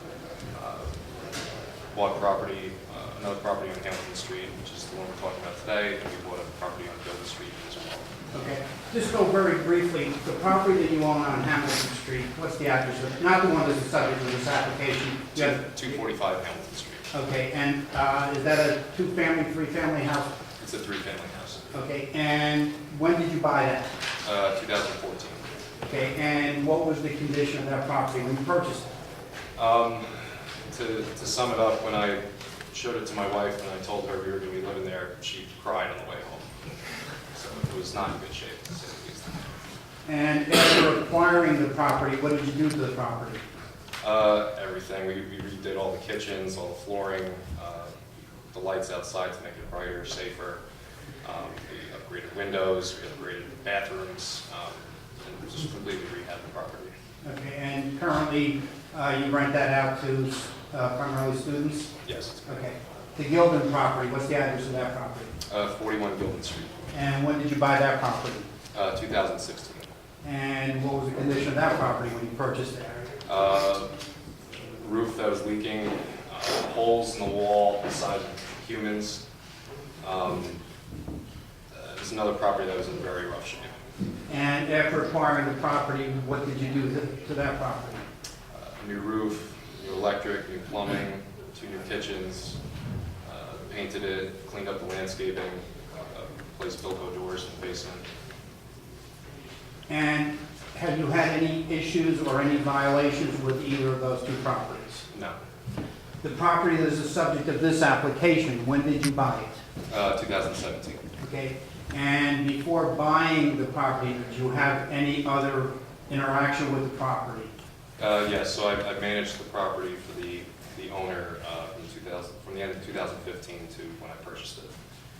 uh, bought property, uh, another property on Hamilton Street, which is the one we're talking about today, and we bought a property on Gilbert Street as well. Okay, just go very briefly, the property that you own on Hamilton Street, what's the address of, not the one that's the subject of this application? you have- 245 Hamilton Street. Okay, and uh, is that a two-family, three-family house? It's a three-family house, Okay, and when did you buy that? Uh, 2014. Okay, and what was the condition of that property when you purchased it? Um, To to sum it up, when I showed it to my wife and I told her we were going to be living there, she cried on the way home. So it was not in good shape, to say the least. And after acquiring the property, what did you do to the property? Uh, Everything, we we redid all the kitchens, all the flooring, uh, the lights outside to make it brighter, safer. Um, We upgraded windows, we upgraded bathrooms, um, and just completely rehabbed the property. Okay, and currently, uh, you rent that out to uh, primarily students? Yes, it's Okay. The Gilden property, what's the address of that property? uh, 41 Gilman Street, And when did you buy that property? uh, 2016. And what was the condition of that property when you purchased it? uh, roof that was leaking, uh, holes in the wall the size of humans. Um, uh, There's another property that was in very rough shape. And after acquiring the property, what did you do to- to that property? Uh, New roof, new electric, new plumbing, two new kitchens, uh, painted it, cleaned up the landscaping, uh, replaced Bilko doors in the basement. And have you had any issues or any violations with either of those two properties? No, The property that is the subject of this application, when did you buy it? Uh, 2017. Okay, and before buying the property, did you have any other interaction with the property? Uh, Yes, so I I managed the property for the the owner uh, from 2000 from the end of 2015 to when I purchased it.